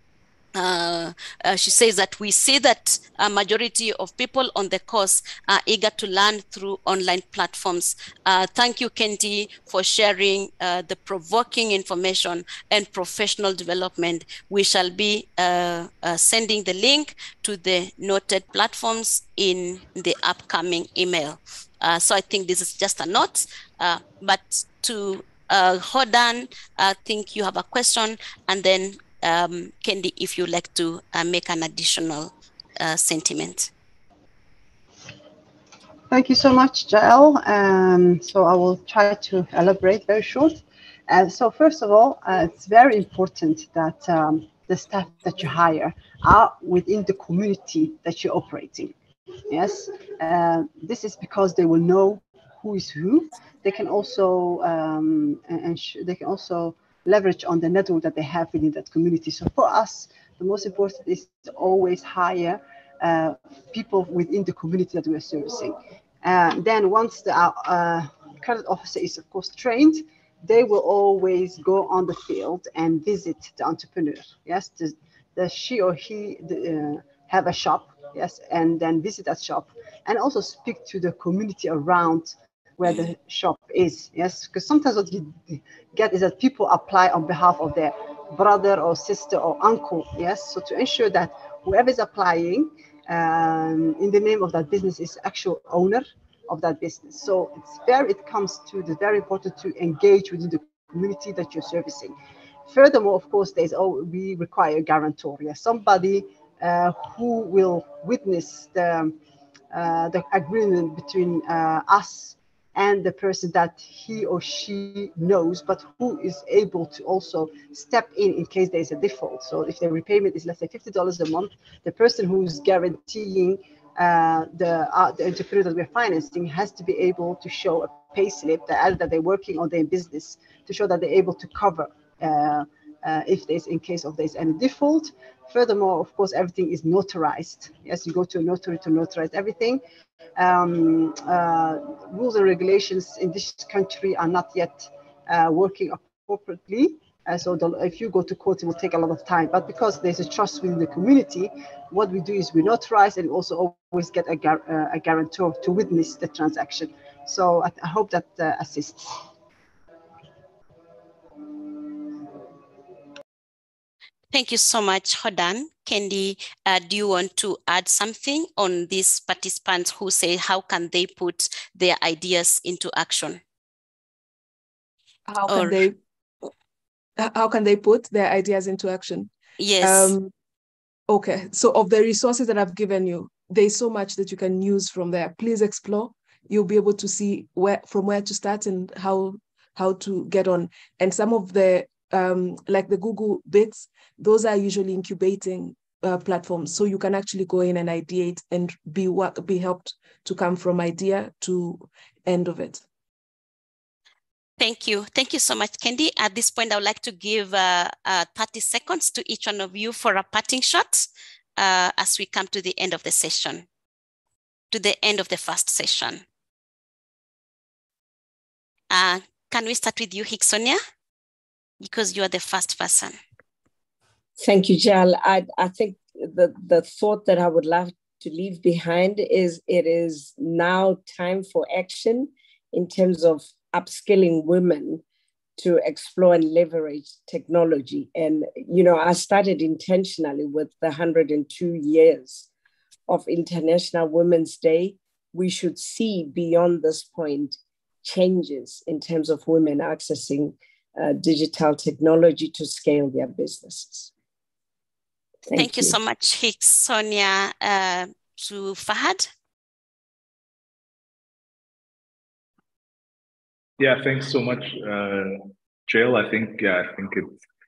uh, uh, she says that we see that a majority of people on the course are eager to learn through online platforms. Uh, thank you, Kendi, for sharing uh, the provoking information and professional development. We shall be uh, sending the link to the noted platforms in the upcoming email. so I think this is just a note, but to uh, Hodan, I think you have a question, and then um, Kendi, if you'd like to uh, make an additional uh, sentiment. Thank you so much, Jael. Um, so I will try to elaborate very short. Uh, so first of all, uh, it's very important that um, the staff that you hire are within the community that you're operating. Yes, uh, this is because they will know who is who. They can also um, and they can also leverage on the network that they have within that community. So for us, the most important is to always hire uh, people within the community that we are servicing. Uh, then once the uh, credit officer is of course trained, they will always go on the field and visit the entrepreneur. Yes, does, she or he uh, have a shop? Yes, and then visit that shop and also speak to the community around where the shop is. Yes, because sometimes what you get is that people apply on behalf of their brother or sister or uncle. Yes, so to ensure that whoever is applying um, in the name of that business is actual owner of that business. So it's very, it comes to the very important to engage within the community that you're servicing. Furthermore, of course, there's oh, we require a guarantor. Yes, somebody uh, who will witness the uh, the agreement between uh, us and the person that he or she knows, but who is able to also step in in case there's a default. So if the repayment is, let's say, $50 a month, the person who's guaranteeing uh, the, uh, the entrepreneur that we're financing has to be able to show a pay slip that that they're working or they're in business to show that they're able to cover uh, uh, if there's in case of there's any default. Furthermore, of course, everything is notarized. Yes, you go to a notary to notarize everything. Um, uh, rules and regulations in this country are not yet uh, working appropriately. Uh, so the, if you go to court, it will take a lot of time. But because there's a trust within the community, what we do is we notarize and also always get a, uh, a guarantor to witness the transaction. So I, I hope that uh, assists. Thank you so much, Hodan. Kendi, uh, do you want to add something on these participants who say how can they put their ideas into action? How can or, they how can they put their ideas into action? Yes. Um, okay. So of the resources that I've given you, there's so much that you can use from there. Please explore. You'll be able to see where from where to start and how how to get on. And some of the um, like the Google bits, those are usually incubating uh, platforms so you can actually go in and ideate and be work be helped to come from idea to end of it Thank you. Thank you so much, Kendi. At this point, I would like to give uh, uh, 30 seconds to each one of you for a parting shot uh, as we come to the end of the session, to the end of the first session. Uh, can we start with you, Hixonia? Because you are the first person. Thank you, Jael. I, I think the, the thought that I would love to leave behind is it is now time for action in terms of upskilling women to explore and leverage technology. And, you know, I started intentionally with the 102 years of International Women's Day. We should see beyond this point changes in terms of women accessing uh, digital technology to scale their businesses. Thank, Thank you. you. so much, Hixonia, uh, to Fahad. Yeah, thanks so much, uh, Jill. I think yeah, I think it's.